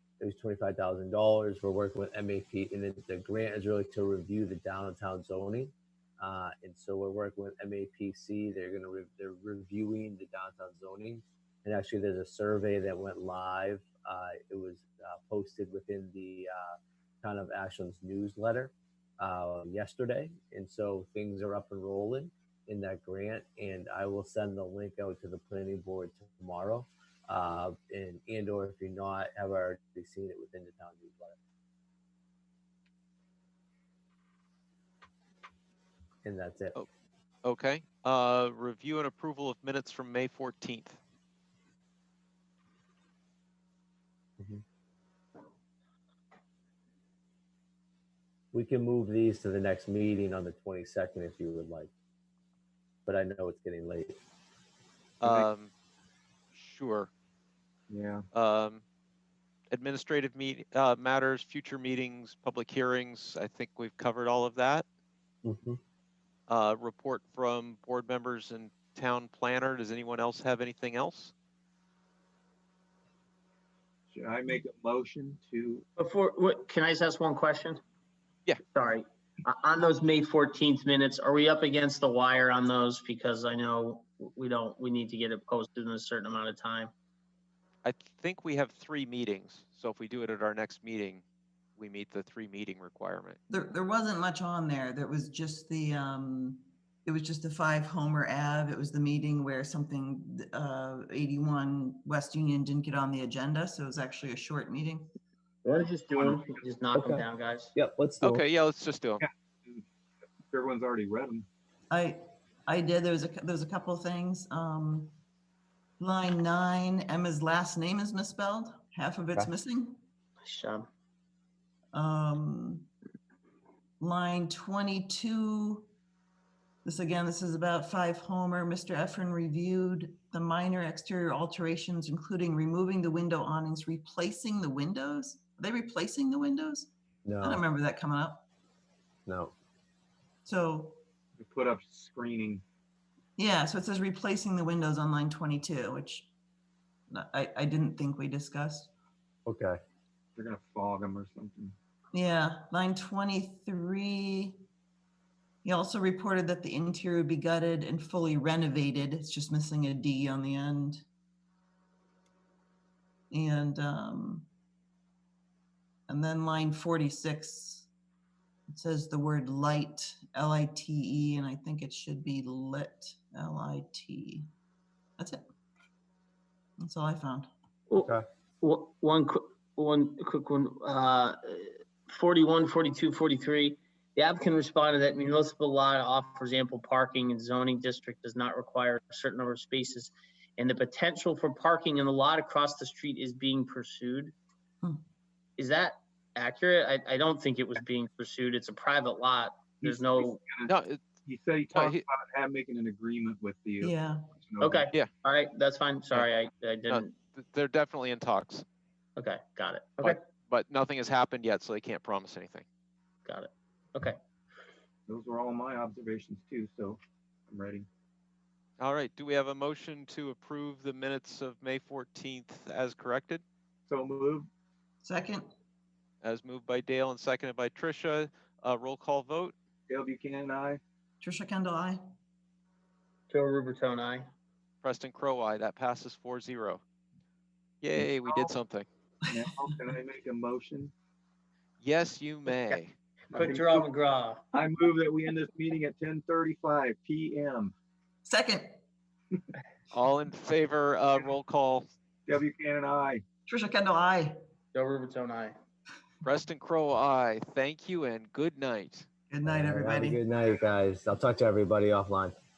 It was twenty-five thousand dollars. We're working with MAP, and the, the grant is really to review the downtown zoning. Uh, and so we're working with MAPC. They're gonna, re- they're reviewing the downtown zoning. And actually, there's a survey that went live. Uh, it was uh, posted within the uh, Town of Ashland's newsletter uh, yesterday. And so things are up and rolling in that grant. And I will send the link out to the planning board tomorrow. Uh, and, and or if you're not, have already seen it within the town newsletter. And that's it. Okay, uh, review and approval of minutes from May fourteenth. We can move these to the next meeting on the 22nd if you would like. But I know it's getting late. Okay. Um, sure. Yeah, Um, administrative meet, uh, matters, future meetings, public hearings, I think we've covered all of that. Mhm. Uh, report from board members and town planner. Does anyone else have anything else? should I make a motion to, Before, what, can I just ask one question? Yeah. Sorry. O- On those May 14th minutes, are we up against the wire on those? Because I know we don't, we need to get it posted in a certain amount of time. I think we have three meetings, so if we do it at our next meeting, we meet the three meeting requirement. There, there wasn't much on there. There was just the, um, it was just the five Homer Ave. It was the meeting where something, uh, eighty-one West Union didn't get on the agenda, so it was actually a short meeting. Why don't you just do them? Just knock them Okay. down, guys. Yep, let's do it. Okay, yeah, let's just do them. everyone's already read them. I, I did, there was a, cou- there was a couple things, um, line nine, Emma's last name is misspelled, half of it's Okay. missing. Nice job. um, line 22. This again, this is about 5 Homer. Mr. Efron reviewed the minor exterior alterations, including removing the window awnings, replacing the windows. Are they replacing the windows? I don't No, remember that coming up. no. So, We put up screening. yeah, so it says replacing the windows on line 22, which I, I didn't think we discussed. Okay. They're gonna fog them or something. Yeah, line twenty-three. He also reported that the interior would be gutted and fully renovated. It's just missing a D on the end. And, um, and then line forty-six. It says the word light, L-I-T-E, and I think it should be lit, L-I-T. E. That's it. That's all I found. Well, Okay. wh- One, qu- one quick one, uh, 41, 42, 43. The applicant responded that municipal lot offers ample parking and zoning district does not require a certain number of spaces. And the potential for parking in the lot across the street is being pursued. Hmm. Is that accurate? I, I don't think it was being pursued. It's a private lot. There's no, Oh, No, it- He said he no, talked he- about have, making an agreement with the. uh, Yeah. you know, okay. Yeah. All right, that's fine. Sorry, I, I didn't. th- they're definitely in talks, Okay, got it. Fine. Okay, but nothing has happened yet, so they can't promise anything. got it. Okay. Those were all my observations too, so I'm ready. All right, do we have a motion to approve the minutes of May fourteenth as corrected? So move, Second, As moved by Dale and seconded by Tricia, uh, roll call vote. Dale Buchanan, I, Trisha Kendall, I. Joe Rubertone, aye. Preston Crowe, aye. That passes 4-0. Yay, we did Now- something. now can I make a motion? Yes, you may. Quick I draw move- McGraw. I move that we end this meeting at ten thirty-five PM. Second, All in favor, uh, roll call. Dale Buchanan, I. Trisha Kendall, I. Joe Rubertone, aye. Preston Crowe, aye. Thank you and good night. Good All night, right, have a everybody. Good night, guys. I'll talk to everybody offline.